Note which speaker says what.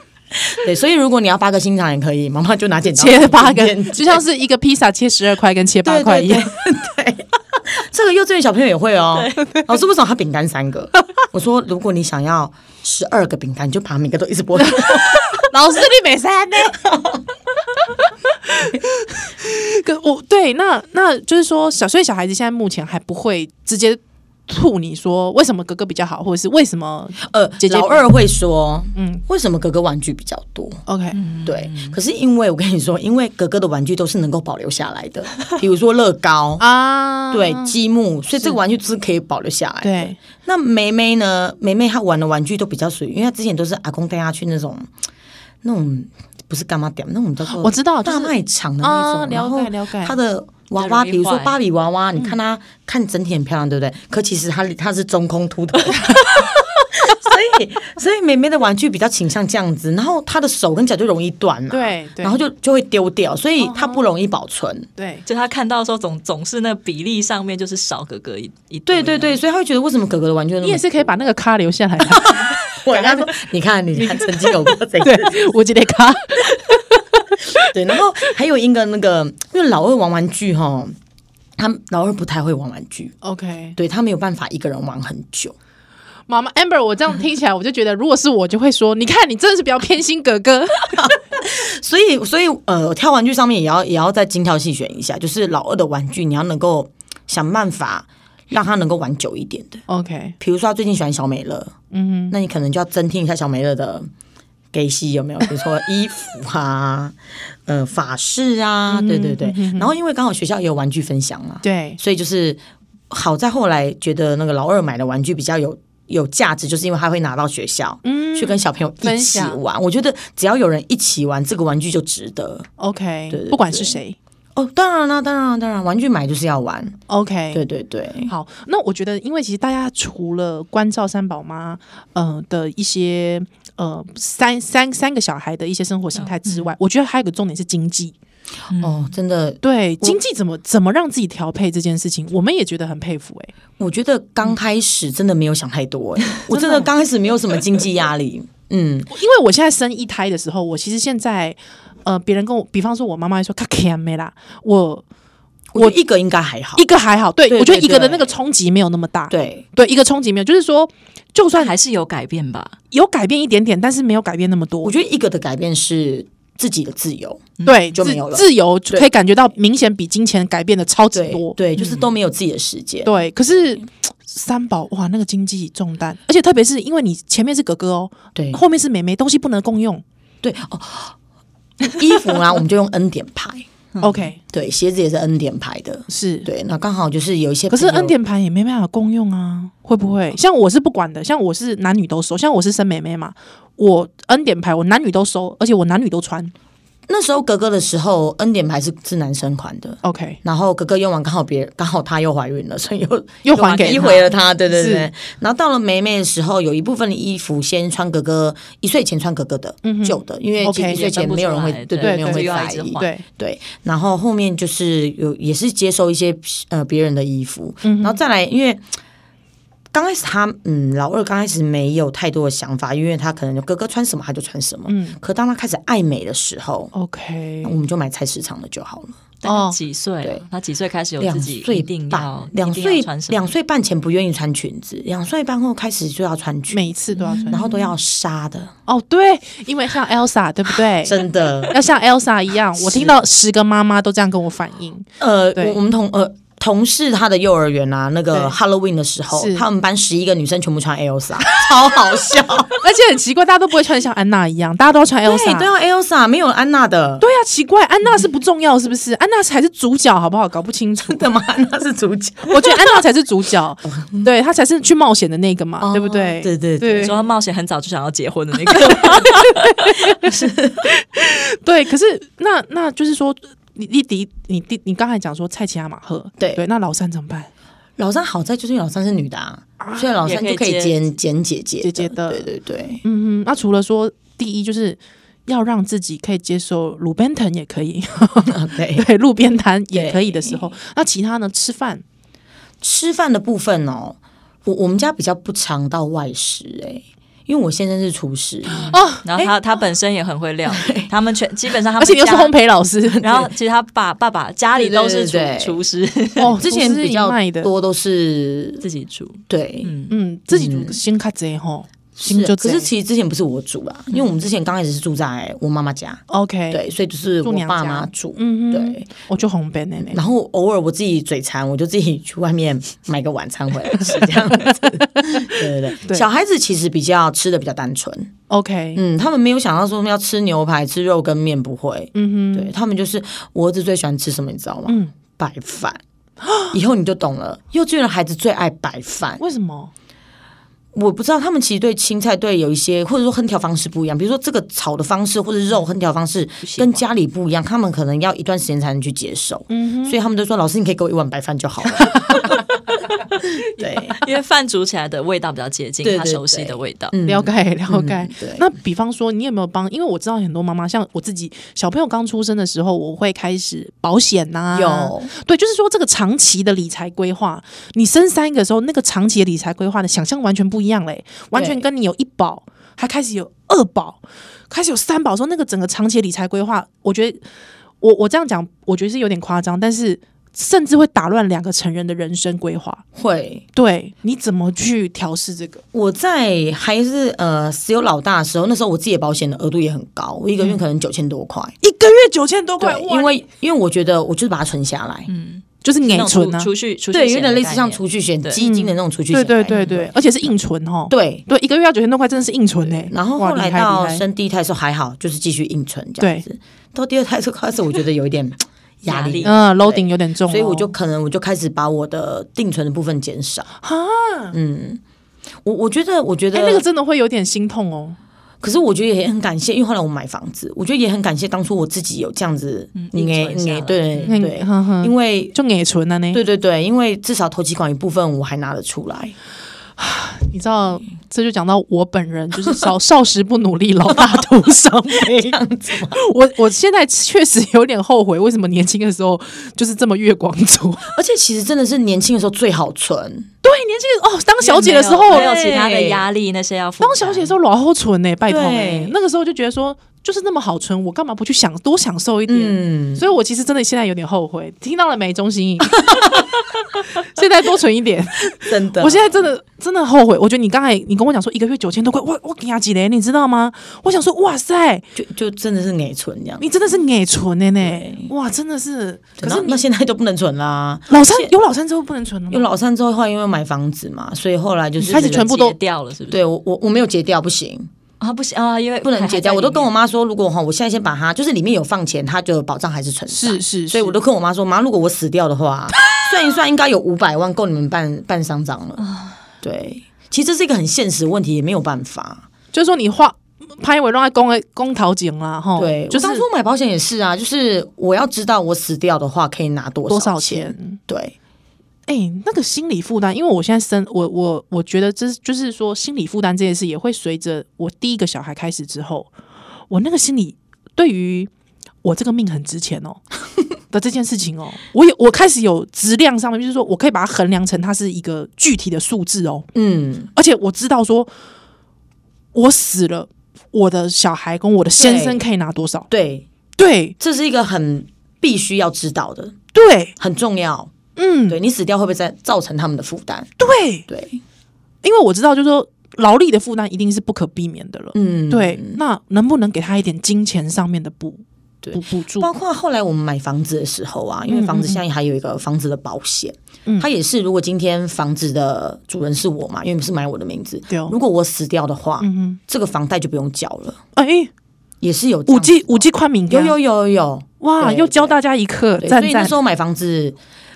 Speaker 1: 对。所以如果你要八个星肠也可以，妈妈就拿剪刀
Speaker 2: 切八个
Speaker 1: 剪，
Speaker 2: 就像是一个披萨切十二块跟切八
Speaker 1: 对
Speaker 2: 块一 样，。
Speaker 1: 对对 对这个幼稚园小朋友也会哦。老师为什么他饼干 三个？我说，如果你想要十二个饼干，你就把每个都一直剥掉。
Speaker 2: 老师你没删 呢。可我对那那就是说小，所以小孩子现在目前还不会直接吐你说为什么哥哥比较好，或者是为什么
Speaker 1: 呃，
Speaker 2: 姐姐
Speaker 1: 老二会说，
Speaker 2: 嗯
Speaker 1: 嗯，为什么哥哥玩具比较多？
Speaker 2: OK，
Speaker 1: 对，可是因为我跟你说，因为哥哥的玩具都是能够保留下来的，比如说乐高。
Speaker 2: 啊，
Speaker 1: 对积木，所以这个玩具是可以保留下来。，
Speaker 2: 对，
Speaker 1: 那梅梅呢？梅梅她玩的玩具都比较属于，因为她之前都是阿公带她去那种那种不是干嘛点，那种叫做
Speaker 2: 我知道就是
Speaker 1: 大卖场的那种，
Speaker 2: 啊
Speaker 1: 然后
Speaker 2: 了解了解
Speaker 1: 她的娃娃，
Speaker 3: 比较容易
Speaker 1: 比如说
Speaker 3: 坏
Speaker 1: 芭比娃娃，
Speaker 2: 嗯
Speaker 1: 你看她看整体很漂亮，对不对？可其实她她是中空秃头。 所以，所以梅梅的玩具比较倾向这样子，然后她的手跟脚就容易断嘛、
Speaker 2: 对对哦
Speaker 1: 然后就就会丢掉，所以她不容易保存。
Speaker 2: 对，
Speaker 3: 就他看到的时候总总是那比例上面就是少哥哥一一
Speaker 1: 对
Speaker 3: 对
Speaker 1: 对对，所以她会觉得为什么哥哥的玩具那么
Speaker 2: 你也是可以把那个咖留下来啊的，
Speaker 1: 我他说，你看，你看，曾经有过这
Speaker 2: 对
Speaker 1: 个，
Speaker 2: 我觉得咖，
Speaker 1: 对，然后还有一个那个，因为老二玩玩具哈，他老二不太会玩玩具，
Speaker 2: OK，
Speaker 1: 对他没有办法一个人玩很久。
Speaker 2: 妈妈 Amber，我这样听起来我就觉得，如果是我就会说，你看你真的是比较偏心哥 哥，
Speaker 1: 所以，所以呃，挑玩具上面也要也要再精挑细选一下，就是老二的玩具，你要能够想办法让他能够玩久一点的。
Speaker 2: OK，
Speaker 1: 比如说他最近喜欢小美乐，嗯，那你可能就要增添一下小美乐的给息有没有？比如说衣服啊，呃，法式啊，对对对。然后因为刚好学校也有玩具分享嘛，
Speaker 2: 对，
Speaker 1: 所以就是好在后来觉得那个老二买的玩具比较有。有价值，就是因为他会拿到学校，嗯，去跟小朋友一
Speaker 2: 分
Speaker 1: 起
Speaker 2: 享
Speaker 1: 玩。我觉得只要有人一起玩，这个玩具就值得
Speaker 2: OK，
Speaker 1: 对对
Speaker 2: 不管是
Speaker 1: 对
Speaker 2: 谁
Speaker 1: 哦。当然啦，当然啦，当然，玩具买就是要玩，
Speaker 2: ，OK，
Speaker 1: 对对对，
Speaker 2: 好，那我觉得，因为其实大家除了关照三宝妈，呃的一些呃三三三个小孩的一些生活形态
Speaker 1: 嗯
Speaker 2: 之外，我觉得还有个重点是经济。
Speaker 1: 哦，真的
Speaker 2: 对，经济怎么怎么让自己调配这件事情，我们也觉得很佩服哎、
Speaker 1: 我觉得刚开始真的没有想太多、欸，我 真的刚开始没有什么经济压 力。
Speaker 2: 因
Speaker 1: 嗯，
Speaker 2: 为我现在生一胎的时候，我其实现在呃，别人跟我，比方说我妈妈说卡卡没啦，我
Speaker 1: 我一个应该还好
Speaker 2: 一。个还好，对
Speaker 1: 哦对
Speaker 2: 我觉得
Speaker 1: 对
Speaker 2: 一个的
Speaker 1: 对
Speaker 2: 那个冲击没有那么大，
Speaker 1: 对，
Speaker 2: 对，一个冲击没有，就是说就算
Speaker 3: 还是有改变吧。
Speaker 2: 有改变一点点，但是没有改变那么多
Speaker 1: 我。觉得一个的改变是自己的自由，
Speaker 2: 对，
Speaker 1: 嗯就
Speaker 2: 自
Speaker 1: 没有了
Speaker 2: 自由
Speaker 1: 对
Speaker 2: 可以感觉到明显比金钱改变的超级
Speaker 1: 对
Speaker 2: 多。
Speaker 1: 对，就是都没有自己的时间。
Speaker 2: 对可是三宝哇，那个经济重担，而且特别是因为你前面是哥哥哦，
Speaker 1: 对
Speaker 2: 后面是妹妹，东西不能共用。
Speaker 1: 对哦，衣服啊啦，我们就用 N 点牌，
Speaker 2: OK，
Speaker 1: 对，鞋子也是 N 点牌的，
Speaker 2: 是。
Speaker 1: 嗯对。那刚好就是有一些
Speaker 2: 可
Speaker 1: 朋
Speaker 2: 是
Speaker 1: 友，
Speaker 2: 恩典盘也没办法共用啊，会不会？像我是不管的，像我是男女都收，像我是生妹妹嘛，我恩典牌我男女都收，而且我男女都穿。
Speaker 1: 那时候格格的时候，N 点牌是是男生款的，
Speaker 2: OK，
Speaker 1: 然后哥哥用完，刚好别 刚好她又怀孕了，所以又
Speaker 2: 又还给她
Speaker 1: 一回了她，对对
Speaker 2: 是
Speaker 1: 对。然后到了梅梅的时候，有一部分的衣服先穿哥哥一岁前穿哥哥的旧的，因为
Speaker 2: 嗯 OK
Speaker 1: 其实一岁前没有人会对
Speaker 2: 对
Speaker 1: 没有人会
Speaker 2: 对
Speaker 1: 在
Speaker 3: 对
Speaker 1: 意
Speaker 3: 对。
Speaker 2: 对
Speaker 1: 对，然后后面就是有也是接收一些呃别人的衣服，
Speaker 3: 嗯
Speaker 1: 然后再来，因为刚开始他嗯老二刚开始没有太多的想法，因为他可能就哥哥穿什么他就穿什么。
Speaker 2: 嗯
Speaker 1: 可当他开始爱美的时候，
Speaker 2: ，OK，
Speaker 1: 我们就买菜市场的就好了。
Speaker 3: 但
Speaker 2: 哦
Speaker 3: 是几岁
Speaker 1: 对
Speaker 3: 了？他几岁开始有
Speaker 1: 两
Speaker 3: 自己一
Speaker 1: 岁
Speaker 3: 定要
Speaker 1: 半，两
Speaker 3: 一定要
Speaker 1: 岁
Speaker 3: 穿什么
Speaker 1: 两岁半前不愿意穿裙子，两岁半后开始就要穿裙，
Speaker 2: 每一次都要穿。
Speaker 1: 然后都要纱的，
Speaker 2: 哦，对，因为像 Elsa 对不 对？
Speaker 1: 真 的。
Speaker 2: 要像 Elsa 一样，我听到十个妈妈都这样跟我反映。
Speaker 1: 呃，
Speaker 2: 对
Speaker 1: 我我们同呃同事他的幼儿园啊，那
Speaker 2: 对
Speaker 1: 个 Halloween 的时候
Speaker 2: 是，
Speaker 1: 他们班十一个女生全部穿 Elsa，超好笑。
Speaker 2: 而且很奇怪，大家都不会穿得像安娜一样，大家都要穿
Speaker 1: 对
Speaker 2: Elsa。，
Speaker 1: 都要 Elsa，没有安娜 的。
Speaker 2: 对啊，奇怪，安娜是不重要是不是？安娜才是主角，好不好？搞不清 楚。
Speaker 1: 的吗？安娜是主角，
Speaker 2: 我觉得安娜才是主 角，对她才是去冒险的那个嘛，对不对？
Speaker 1: 哦对对对
Speaker 2: 对
Speaker 3: 你说他冒险很早就想要结婚的那 个，
Speaker 2: 对，可是那那就是说，你你弟你弟你刚才讲说蔡奇亚马赫，
Speaker 1: 对
Speaker 2: 对，那老三怎么办？
Speaker 1: 老三好在就是因为老三是女的啊，所以老三
Speaker 3: 也可以
Speaker 1: 就可
Speaker 3: 接
Speaker 1: 以捡捡姐姐
Speaker 2: 姐姐的
Speaker 1: 对对对，
Speaker 2: 嗯，那除了说第一就是。要让自己可以接受鲁班腾也可以，
Speaker 1: 嗯对。
Speaker 2: 对路边摊也可以的时候，那其他呢？吃饭
Speaker 1: 吃饭的部分哦，我我们家比较不常到外食哎、因为我先生是厨师，
Speaker 3: 然后他他本身也很会料 理，他们全基本上
Speaker 2: 而
Speaker 3: 他们
Speaker 2: 且你又是
Speaker 3: 家
Speaker 2: 烘焙老师，
Speaker 3: 然后其实他爸爸爸家里都是厨
Speaker 1: 对对对对
Speaker 3: 厨师，
Speaker 2: 哦，
Speaker 1: 之前比较
Speaker 2: 卖的，
Speaker 1: 多都是
Speaker 3: 自己煮。
Speaker 1: 对，
Speaker 3: 嗯，
Speaker 2: 嗯，自己煮的先卡贼吼，心
Speaker 1: 是
Speaker 2: 就
Speaker 1: 可
Speaker 2: 贼
Speaker 1: 是其实之前不是我住啦，因为
Speaker 2: 嗯
Speaker 1: 我们之前刚开始是住在我妈妈家，
Speaker 2: OK，，
Speaker 1: 对，所以就是
Speaker 2: 住
Speaker 1: 我
Speaker 2: 娘
Speaker 1: 爸
Speaker 2: 家
Speaker 1: 妈住，
Speaker 2: 嗯哼
Speaker 1: 对。嗯
Speaker 2: 我就红白奶奶
Speaker 1: 然。后偶尔我自己嘴馋，我就自己去外面买个晚餐回来吃，这样子。对对对，
Speaker 2: 对
Speaker 1: 小孩子其实比较吃的比较单纯，
Speaker 2: OK，
Speaker 1: 嗯，他们没有想到说要吃牛排、吃肉跟面，不会，
Speaker 2: 嗯
Speaker 1: 对他们就是我儿子最喜欢吃什么，你知道吗？
Speaker 2: 嗯
Speaker 1: 白饭。 以后你就懂了，幼稚园的孩子最爱白饭
Speaker 2: 哼，。为什么？
Speaker 1: 我不知道他们其实对青菜对有一些，或者说烹调方式不一样。比如说这个炒的方式或者肉烹调方式
Speaker 2: 习惯
Speaker 1: 跟家里不一样，他们可能要一段时间才能去接受。所以他们就说：“老师，你可以给我一碗白饭就好了。”对，
Speaker 3: 因为饭煮起来的味道比较接近
Speaker 1: 对
Speaker 3: 他
Speaker 1: 对
Speaker 3: 熟悉
Speaker 1: 对
Speaker 3: 的味道。
Speaker 1: 嗯
Speaker 2: 了解了解
Speaker 1: 嗯。对
Speaker 2: 那比方说，你有没有帮？因为我知道很多妈妈，像我自己小朋友刚出生的时候，我会开始保险呐、
Speaker 1: 有
Speaker 2: 对，就是说这个长期的理财规划，你生三个的时候，那个长期的理财规划的想象完全不一样嘞，完全
Speaker 1: 对
Speaker 2: 跟你有一保，还开始有二保，开始有三保，说那个整个长期的理财规划，我觉得我我这样讲，我觉得是有点夸张，但是甚至会打乱两个成人的人生规划。
Speaker 1: 会
Speaker 2: 对，你怎么去调试这个？
Speaker 1: 我在还是呃只有老大的时候，那时候我自己的保险的额度也很高，我一个月可能九千多块。
Speaker 2: 一个月九千多块，
Speaker 1: 对，
Speaker 2: 哇
Speaker 1: 因为因为我觉得我就是把它存下来，
Speaker 2: 就是
Speaker 3: 那
Speaker 2: 年
Speaker 3: 种
Speaker 2: 存啊，
Speaker 3: 储储蓄储蓄
Speaker 1: 对，
Speaker 3: 险
Speaker 1: 有点
Speaker 3: 的
Speaker 1: 类似
Speaker 3: 概
Speaker 1: 像
Speaker 3: 念
Speaker 1: 储蓄险、
Speaker 3: 对
Speaker 1: 基金的那种储蓄险
Speaker 2: 对嗯
Speaker 1: 概
Speaker 2: 对
Speaker 1: 念。
Speaker 2: 对对，而且是硬存哦。
Speaker 1: 对，
Speaker 2: 对，一个月要九千多块，真的是硬存哎。
Speaker 1: 然后
Speaker 2: 哇
Speaker 1: 后来
Speaker 2: 厉害
Speaker 1: 到
Speaker 2: 厉害
Speaker 1: 生第一胎的时候还好，就是继续硬存这样子。到第二胎就开始，我觉得有一 点压
Speaker 3: 压
Speaker 1: 力
Speaker 3: 力，
Speaker 2: 嗯，loading 有点重哦，
Speaker 1: 所以我就可能我就开始把我的定存的部分减少。嗯，我我觉得，我觉得，
Speaker 2: 哎，那个真的会有点心痛哦。
Speaker 1: 可是我觉得也很感谢，因为后来我买房子，我觉得也很感谢当初我自己有这样子，
Speaker 2: 嗯
Speaker 3: 硬
Speaker 1: 哎
Speaker 3: 存下来
Speaker 1: 哎对
Speaker 2: 那
Speaker 1: 对，
Speaker 2: 呵呵
Speaker 1: 因为。
Speaker 2: 就也存啊了呢。
Speaker 1: 对对对，因为至少投几款一部分我还拿得出来，
Speaker 2: 你知道，这就讲到我本人，就是少少时不努力，老大徒伤悲。这样子 我我现在确实有点后悔，为什么年轻的时候就是这么月光 族？
Speaker 1: 而且其实真的是年轻的时候最好存，
Speaker 2: 对，年轻的时候哦，当小姐的时
Speaker 3: 因
Speaker 2: 候
Speaker 3: 为没有没有其他的
Speaker 1: 对
Speaker 3: 压力，那些要负
Speaker 2: 当小姐的时候老后存呢、拜托呢、
Speaker 1: 对
Speaker 2: 那个时候就觉得说，就是那么好存，我干嘛不去享多享受一点？
Speaker 1: 嗯，
Speaker 2: 所以我其实真的现在有点后悔，听到了没，钟欣怡， 现在多存一点。
Speaker 1: 真的
Speaker 2: 我现在真的真的后悔，我觉得你刚才你跟我讲说一个月九千多块，我我给他几嘞，你知道吗？我想说，哇塞，
Speaker 1: 就就真的是给存这样。
Speaker 2: 你真的是给存的呢，哇，真的是。可
Speaker 1: 可是
Speaker 2: 是你
Speaker 1: 那现在都不能存啦，
Speaker 2: 老三有老三之后不能存了
Speaker 1: 因为
Speaker 2: 吗？
Speaker 1: 老三之后，后来因为买房子嘛，所以后来就是
Speaker 2: 嗯开始全部都
Speaker 3: 截掉了，是不是？
Speaker 1: 对我我我没有结掉，不行，
Speaker 3: 啊，不行啊，因为
Speaker 1: 不能结
Speaker 3: 截
Speaker 1: 掉。我都跟我
Speaker 3: 妈
Speaker 1: 妈说，如果哈，我现在先把它，就是里面有放钱，它就保障还是存在。
Speaker 2: 是是，
Speaker 1: 所以我都跟我妈说，妈，如果我死掉的话，算一算应该有五百万够你们办办丧葬了。对，其实这是一个很现实的问题，也没有办法。
Speaker 2: 就是说你画拍我让他公公桃井啦，哈，哦
Speaker 1: 对，
Speaker 2: 就
Speaker 1: 就是当初买保险也是啊，就是我要知道我死掉的话可以拿多
Speaker 2: 多
Speaker 1: 少
Speaker 2: 少
Speaker 1: 钱。
Speaker 2: 钱？
Speaker 1: 对，
Speaker 2: 哎、那个心理负担，因为我现在生我我我觉得这是就是说心理负担这件事也会随着我第一个小孩开始之后，我那个心理对于我这个命很值钱 哦的这件事情哦，我有我开始有质量上面，就是说我可以把它衡量成它是一个具体的数字哦，
Speaker 1: 嗯，
Speaker 2: 而且我知道说我死了，我的小孩跟我的先生
Speaker 1: 对
Speaker 2: 可以拿多少？
Speaker 1: 对，
Speaker 2: 对
Speaker 1: 这是一个很必须要知道的，
Speaker 2: 对，
Speaker 1: 很重要。
Speaker 2: 嗯，
Speaker 1: 对你死掉会不会再造成他们的负担？
Speaker 2: 对，
Speaker 1: 对，
Speaker 2: 因为我知道就是说劳力的负担一定是不可避免的了，
Speaker 1: 嗯，
Speaker 2: 对，那能不能给他一点金钱上面的补
Speaker 1: 对
Speaker 2: 补补助？
Speaker 1: 包括后来我们买房子的时候啊，因为房子现在还有一个房子的保险，
Speaker 2: 嗯
Speaker 1: 它也是如果今天房子的主人是我嘛，因为是买我的名字，
Speaker 2: 对哦
Speaker 1: 如果我死掉的话，
Speaker 2: 嗯
Speaker 1: 这个房贷就不用缴了，
Speaker 2: 哼，哎，
Speaker 1: 也是有这
Speaker 2: 五
Speaker 1: 样子
Speaker 2: G 五 G 啊宽敏
Speaker 1: 有
Speaker 2: 感，
Speaker 1: 有有有有，
Speaker 2: 哇，
Speaker 1: 对
Speaker 2: 又教大家一课，
Speaker 1: 对，
Speaker 2: 赞
Speaker 1: 所以那
Speaker 2: 赞
Speaker 1: 时，候买房子，